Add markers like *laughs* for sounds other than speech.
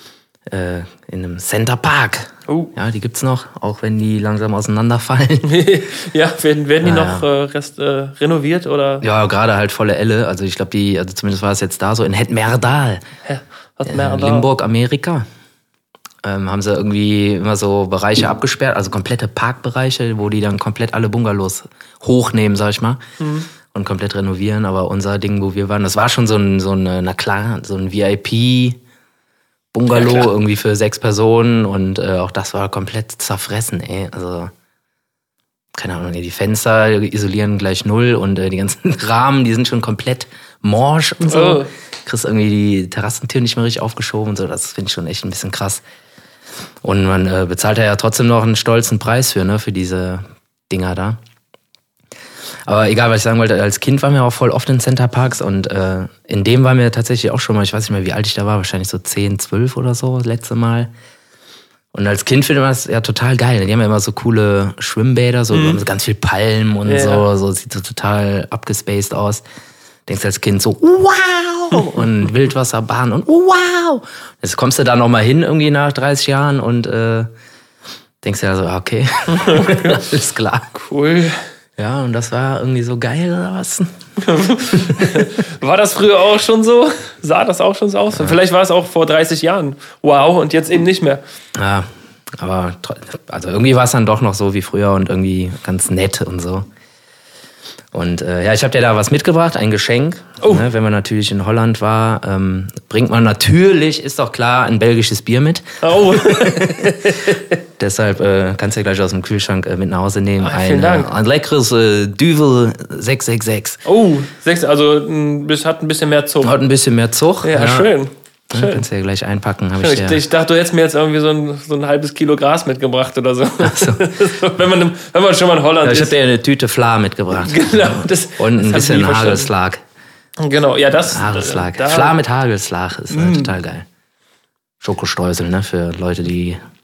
Äh, in einem Center Park. Oh. Ja, die gibt's noch, auch wenn die langsam auseinanderfallen. *laughs* ja, werden, werden die ja, noch äh, rest, äh, renoviert oder? Ja, gerade halt volle Elle. Also ich glaube, die, also zumindest war es jetzt da so in Hetmerdal. Hetmerdal. Limburg, Amerika. Ähm, haben sie irgendwie immer so Bereiche abgesperrt, also komplette Parkbereiche, wo die dann komplett alle Bungalows hochnehmen, sag ich mal. Mhm. Und komplett renovieren. Aber unser Ding, wo wir waren, das war schon so ein, so ein na klar, so ein VIP Bungalow ja, irgendwie für sechs Personen und äh, auch das war komplett zerfressen, ey. Also, keine Ahnung, die Fenster isolieren gleich null und äh, die ganzen *laughs* Rahmen, die sind schon komplett morsch und so. Oh. Kriegst irgendwie die Terrassentür nicht mehr richtig aufgeschoben und so. Das finde ich schon echt ein bisschen krass. Und man äh, bezahlt ja trotzdem noch einen stolzen Preis für, ne, für diese Dinger da. Aber egal, was ich sagen wollte, als Kind waren wir auch voll oft in Center Parks und äh, in dem waren wir tatsächlich auch schon mal, ich weiß nicht mehr, wie alt ich da war, wahrscheinlich so 10, 12 oder so, das letzte Mal. Und als Kind finde ich das ja total geil. Die haben ja immer so coole Schwimmbäder, so, mhm. ganz viel Palmen und ja. so, so sieht so total abgespaced aus. Denkst als Kind so, wow! *laughs* Und Wildwasserbahn und wow! Jetzt kommst du da nochmal hin irgendwie nach 30 Jahren und äh, denkst ja so, okay, *laughs* *laughs* alles klar. Cool. Ja, und das war irgendwie so geil oder was? *laughs* war das früher auch schon so? Sah das auch schon so aus? Ja. Vielleicht war es auch vor 30 Jahren. Wow, und jetzt eben nicht mehr. Ja, aber also irgendwie war es dann doch noch so wie früher und irgendwie ganz nett und so. Und äh, ja, ich habe dir da was mitgebracht, ein Geschenk. Oh. Ne, wenn man natürlich in Holland war, ähm, bringt man natürlich, ist doch klar, ein belgisches Bier mit. Oh. *laughs* Deshalb äh, kannst du ja gleich aus dem Kühlschrank äh, mit nach Hause nehmen. Ach, ein, Dank. ein leckeres äh, Düvel 666. Oh, 6, also das hat ein bisschen mehr Zug. Hat ein bisschen mehr Zug. Ja, ja. schön. Schön. Kannst du ja gleich einpacken. Ich, ich, ich, dachte, du hättest mir jetzt irgendwie so ein, so ein halbes Kilo Gras mitgebracht oder so. *laughs* so. wenn, man, wenn man schon mal in Holland ja, ich ist. Ich habe dir eine Tüte Fla mitgebracht. Genau. Das, Und ein bisschen Hagelslag. Genau, ja, das. Hagelslag. Da, Fla mit Hagelslag ist mm. total geil. Schokostreusel, ne, für Leute, die